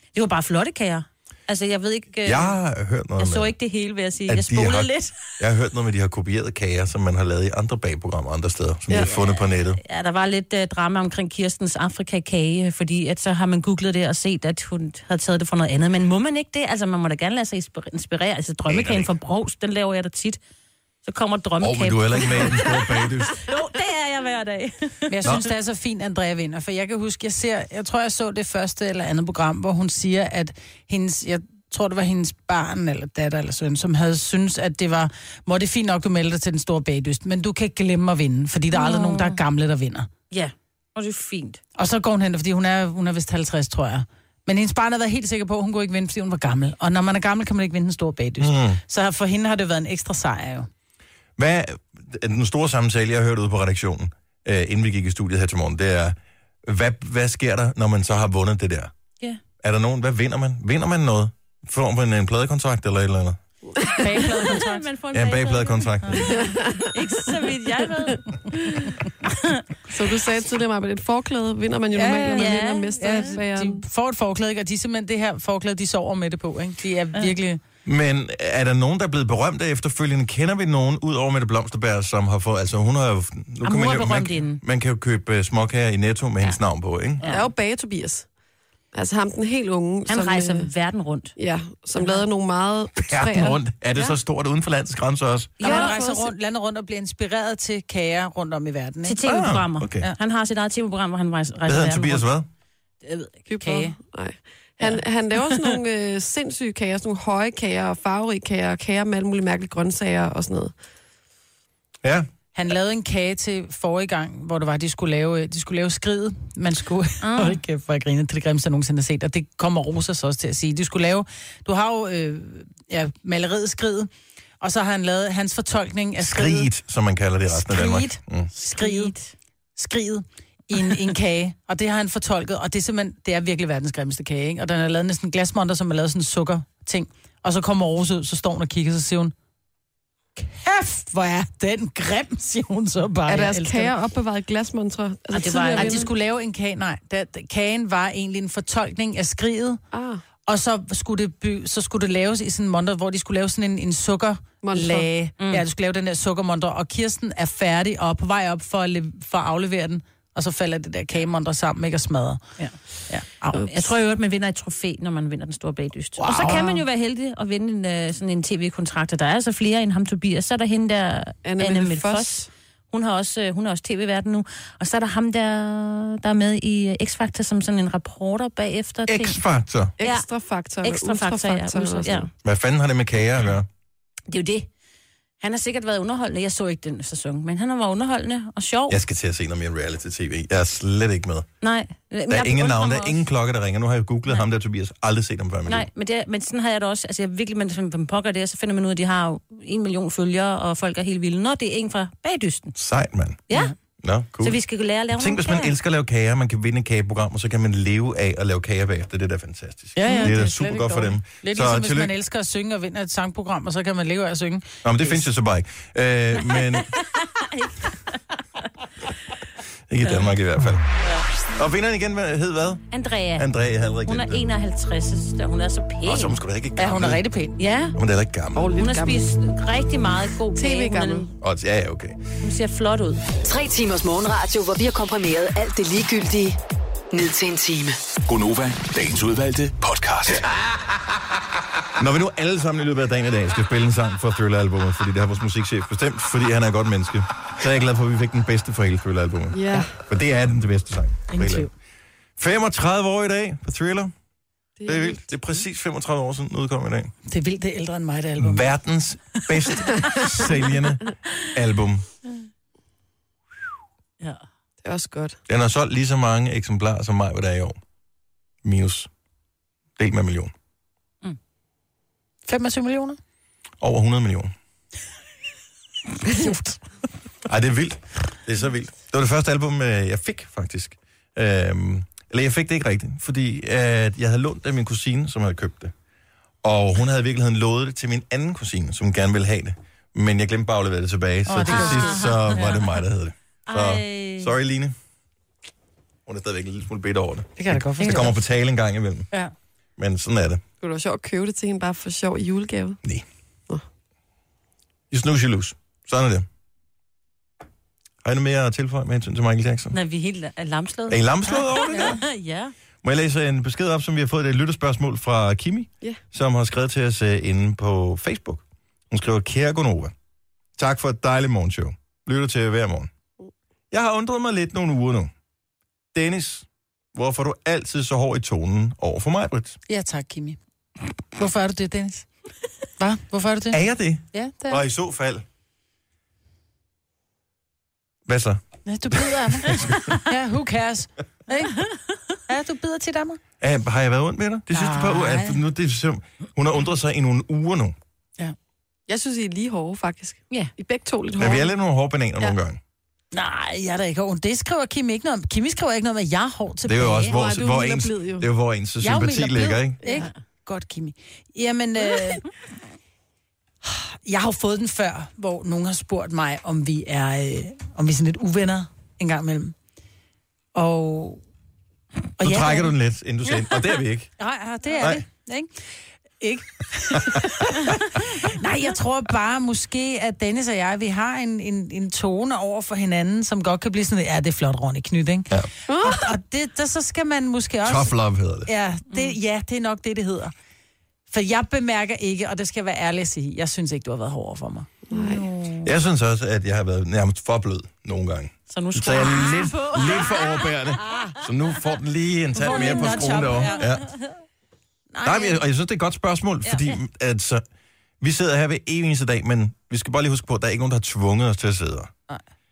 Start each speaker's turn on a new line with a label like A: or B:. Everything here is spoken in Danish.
A: Det var bare flotte kager. Altså, jeg ved ikke... Øh,
B: Jeg har hørt noget
A: jeg så
B: med,
A: ikke det hele, vil jeg sige.
B: At
A: Jeg
B: de har-
A: spolede lidt.
B: jeg har hørt noget med, at de har kopieret kager, som man har lavet i andre bagprogrammer andre steder, som ja. de
C: Ja.
B: har fundet på nettet.
A: Ja, der var lidt øh, drama omkring Kirstens Afrika-kage, fordi at så har man googlet det og set, at hun havde taget det for noget andet. Men må man ikke det? Altså, man må da gerne lade sig inspir- inspirere. Altså,
B: Aner
A: drømmekagen
B: det
A: fra Brogs, den laver jeg da tit. Så kommer
B: Åh,
A: drømmekagen.
B: oh, men du er heller ikke med i den store bagdyst.
A: Jo, det er jeg hver dag.
D: men jeg synes, det er så fint, Andrea vinder, for jeg kan huske, jeg ser, jeg tror, jeg så det første eller andet program, hvor hun siger, at hendes, jeg tror, det var hendes barn eller datter eller søn, som havde syntes, at det var, må det er fint nok, du melder dig til den store bagdyst, men du kan ikke glemme at vinde, fordi der er aldrig nogen, der er gamle, der vinder.
A: ja, og det er fint.
D: Og så går hun hen, fordi hun er, hun er vist 50, tror jeg. Men hendes barn har været helt sikker på, at hun kunne ikke vinde, fordi hun var gammel. Og når man er gammel, kan man ikke vinde en stor bagdyst. Mm. Så for hende har det været en ekstra sejr jo.
B: Hmm. Hvad er den store samtale, jeg har hørt ude på redaktionen, øh, inden vi gik i studiet her til morgen, det er, hvad, hvad sker der, når man så har vundet det der?
A: Ja.
B: Er der nogen, hvad vinder man? Vinder man noget? Får man en pladekontrakt eller et eller andet?
D: Bagpladekontrakt.
A: Man får
B: Ja, en bagpladekontrakt.
A: Ikke så vidt jeg ved.
C: Så du sagde tidligere, Maja, at et forklæde vinder man jo
D: Ja,
C: normalt, når man
A: ja,
C: vinder
D: Ja,
C: mesterværeren.
D: de får et forklæde, ikke? og de er simpelthen det her forklæde, de sover med det på. Ikke? De er virkelig...
B: Men er der nogen, der er blevet berømt af efterfølgende? Kender vi nogen, ud over Mette Blomsterberg, som har fået... Altså, hun har jo... Nu
A: hun er
B: jo
A: berømt
B: man,
A: inden.
B: man kan jo købe uh, småkager i Netto med ja. hendes navn på, ikke?
C: Der er jo Bage Tobias. Altså ham, den helt unge.
A: Han
C: som,
A: rejser
C: øh,
A: verden rundt.
C: Ja, som lavede nogle meget...
B: Verden
C: frære-
B: rundt. Er det så stort uden for landets grænser også?
D: Og
A: Ja,
D: man rejser
C: for-
D: rundt, lander rundt og bliver inspireret til kager rundt om i verden.
A: Til
D: Ikke?
A: tv-programmer.
B: Ah, okay.
A: Ja. Han har sit eget tv-program, hvor han rejser,
B: Hvad
A: rejser
B: hedder han,
A: verden
B: Tobias
A: rundt.
B: hvad?
A: Jeg ved ikke.
C: Køber.
A: Kage.
C: Nej. Han, ja. han laver sådan nogle øh, sindssyge kager, sådan nogle høje kager og farverige kager, og kager med alle mulige mærkelige grøntsager og sådan noget.
B: Ja.
D: Han lavede en kage til forrige gang, hvor det var, de skulle lave, øh, de skulle lave skridet. Man skulle... Mm.
A: Ah.
D: Hold kæft, hvor jeg griner. Det er det grimmeste, jeg nogensinde har set. Og det kommer Rosa så også til at sige. De skulle lave... Du har jo øh, ja, maleriet skridet, og så har han lavet hans fortolkning af skridet.
B: Skriget, som man kalder det i resten af Danmark.
D: Skriget.
B: Mm.
D: Skriget. skriget i en, i en kage, og det har han fortolket, og det er simpelthen, det er virkelig verdens grimmeste kage, ikke? Og den er lavet næsten en glasmonter, som er lavet sådan en sukker ting. Og så kommer Rose ud, så står hun og kigger, så siger hun, kæft, hvor er den grim, siger hun så bare.
C: Er
D: Jeg
C: deres
D: elsker
C: kager opbevaret i glasmontre? Altså,
A: det var-
D: den.
C: tidligere
D: Ej, de
C: vinder-
D: skulle lave en kage, nej, da, da- kagen var egentlig en fortolkning af skriget,
C: Ah,
D: og så skulle det, by, så skulle det laves i sådan en monter, hvor de skulle lave sådan en, en sukker
C: Montre.
D: lage. Mm. Ja, du skulle lave den der sukkermonter, og Kirsten er færdig og er på vej op for at, le- for at aflevere den, og så falder det der kagemonter sammen, ikke, og smadrer.
A: Ja.
D: Ja. Au.
A: Jeg tror jo, at man vinder et trofæ, når man vinder den store bagdyst. Wow. Og så kan man jo være heldig at vinde en, øh, sådan en tv-kontrakt, og der er altså flere end ham Tobias. Så er der hende der, Anne, Anne Mette Foss. Hun har også, øh, hun er også tv-verden nu. Og så er der ham der, der er med i øh, X-Factor som sådan en reporter bagefter. til-
B: X-faktor.
A: Ja.
C: Ekstra faktor.
A: Ekstra
C: ultrafaktor
A: faktor, ja,
C: og sådan
A: ultra, ja.
C: noget.
B: Hvad fanden har det med kager at gøre?
A: Det er jo det. Han har sikkert været underholdende. Jeg så ikke den sæson, men han var underholdende og sjov.
B: Jeg skal til at se noget mere reality-tv. Jeg er slet ikke med.
A: Nej. men
B: Der er
A: jeg
B: ingen
A: beundrer
B: navn,
A: mig
B: der er
A: også.
B: ingen klokke, der ringer. Nu har jeg googlet ham der, Tobias. Aldrig set ham før. i mit
A: Nej, men, det, men sådan har jeg det også. Altså, jeg virkelig, man, man, man pokker det, og så finder man ud af, at de har jo en million følgere, og folk er helt vilde. Nå, det er en fra bagdysten.
B: liv. Sejt, mand.
A: Ja,
B: Nå, cool.
A: så vi skal lære at lave
B: Tænk,
A: nogle
B: hvis man
A: kager.
B: elsker at lave kager, man kan vinde et kageprogram, og så kan man leve af at lave kager bagefter. Det er da fantastisk. det er da
D: slet
B: super
D: ikke
B: godt for dem.
D: dårligt. Lidt
B: så
D: ligesom, hvis man elsker at synge og vinder et sangprogram, og så kan man leve af at synge.
B: Nå, men det findes jo så bare ikke. Øh, men... ikke i Danmark i hvert fald. Og vinderen igen hvad- hed hvad?
A: Andrea.
B: Andrea Halrik.
A: Hun er 51, jeg synes, da hun er så pæn.
B: Og så er hun sgu da ikke gammel.
D: Ja, hun er rigtig pæn.
A: Ja,
B: Hun er heller ikke gammel.
A: hun har spist rigtig meget god kage. Hun, er-
B: Og, ja, ja, okay.
A: hun ser flot ud.
E: Tre timers morgenradio, hvor vi har komprimeret alt det ligegyldige ned til en time.
F: Gonova, dagens udvalgte podcast.
B: Når vi nu alle sammen i løbet af dagen i dag skal spille en sang fra Thriller-albumet, fordi det har vores musikchef bestemt, fordi han er et godt menneske, så er jeg glad for, at vi fik den bedste fra hele Thriller-albumet.
C: Ja,
B: For det er den bedste sang.
A: Ingen tvivl.
B: 35 år i dag på Thriller.
C: det
B: Det er
C: er
B: vildt. Det er præcis 35 år siden, den udkom i dag.
D: Det er vildt, det er ældre end mig, det album.
B: Verdens bedst sælgende album. Mm.
A: Ja.
C: det er også godt.
B: Den har solgt lige så mange eksemplarer som mig, hvad der er i år. Minus. Del med en million.
D: 25 millioner?
B: Over 100 millioner. Ej, det er vildt. Det er så vildt. Det var det første album, øh, jeg fik, faktisk. Øhm, eller jeg fik det ikke rigtigt, fordi at jeg havde lånt det af min kusine, som havde købt det. Og hun havde i virkeligheden lovet det til min anden kusine, som gerne ville have det. Men jeg glemte bare at levere det tilbage, så
D: Åh, det
B: til
D: kan jeg
B: sidst så var det mig, der havde det. Så,
A: Ej.
D: Øh.
B: sorry, Line. Hun er stadigvæk en lille smule bitter over det.
D: Det kan jeg da godt
B: Det kommer på tale en gang imellem,
D: Ja.
B: men sådan er det.
C: Det kunne da være sjovt at købe det til hende bare for sjov i julegave.
B: You snooze, you lose. Sådan er det. Har I noget mere at tilføje med hensyn til Michael Jackson?
A: Når vi er helt la- lamslået.
B: Er I lamslået over det?
A: ja.
B: Må jeg læse øh, en besked op, som vi har fået? Det er et lytterspørgsmål fra Kimi,
C: Ja.
B: som har skrevet til os uh, inde på Facebook. Hun skriver, kære Gonova, tak for et dejligt morgenshow. Lytter til jer hver morgen. Jeg har undret mig lidt nogle uger nu. Dennis, hvorfor er du altid så hård i tonen over for mig, Britt?
D: Ja, tak, Kimi. Hvorfor er du det, Dennis? Hvad? Hvorfor er du det?
B: Er jeg det?
D: Ja, det er.
B: Og i så fald... Hvad så?
D: Ja, du bider af mig. ja, who cares? Ikke? Ja, du bider tit af mig.
B: Er, har jeg været ondt med dig? Det synes du par uger? Er, nu, det er, sim- hun har undret sig i nogle uger nu.
C: Jeg synes, I er lige hårde, faktisk.
A: Ja.
C: I er begge to lidt
B: Men vi
C: hårde.
B: er lidt nogle hårde bananer
C: Ja.
B: nogle gange.
D: Nej, jeg er da ikke hård. Det skriver Kim ikke noget om. Kimi skriver ikke noget om, at jeg er hård
B: Det
D: tilbage.
B: er jo også,
C: Hvor
B: hvor,
C: er du
B: hvor,
C: mild og
B: ens,
C: blid, jo.
B: det er jo, hvor ens
D: Jeg er jo
B: sympati
D: mild og blid,
B: ligger, ikke?
D: ikke? Godt, Kimi. Jamen, øh, jeg har jo fået den før, hvor nogen har spurgt mig, om vi er, øh, om vi er sådan lidt uvenner en gang imellem. Og, og
B: Nu
D: ja,
B: trækker
D: det
B: du den
D: er-
B: lidt, inden du siger, og det er vi ikke.
D: Nej, ja, det er
B: Nej.
D: Nej. det. Ikke? Ikke? Nej, jeg tror bare måske, at Dennis og jeg, vi har en, en, en tone over for hinanden, som godt kan blive sådan, ja, det er flot, Ronny Knyt, ikke? Ja. Og, og det, der, så skal man måske også...
B: Tough love hedder det.
D: Ja, det, ja, det er nok det, det hedder. For jeg bemærker ikke, og det skal jeg være ærlig at sige, jeg synes ikke, du har været hård over for mig.
B: Jeg synes også, at jeg har været nærmest for blød nogle gange.
A: Så nu
B: Så
A: skal
B: jeg
A: jeg...
B: er lidt, lidt for overbærende. Så nu får den lige en tand mere på
D: lidt
B: skruen
D: notch up,
B: derovre.
D: ja.
B: Ja. Nej, men jeg, og jeg synes, det er et godt spørgsmål, fordi altså, vi sidder her ved evig eneste dag, men vi skal bare lige huske på, at der er ikke nogen, der har tvunget os til at sidde her.
D: Nej.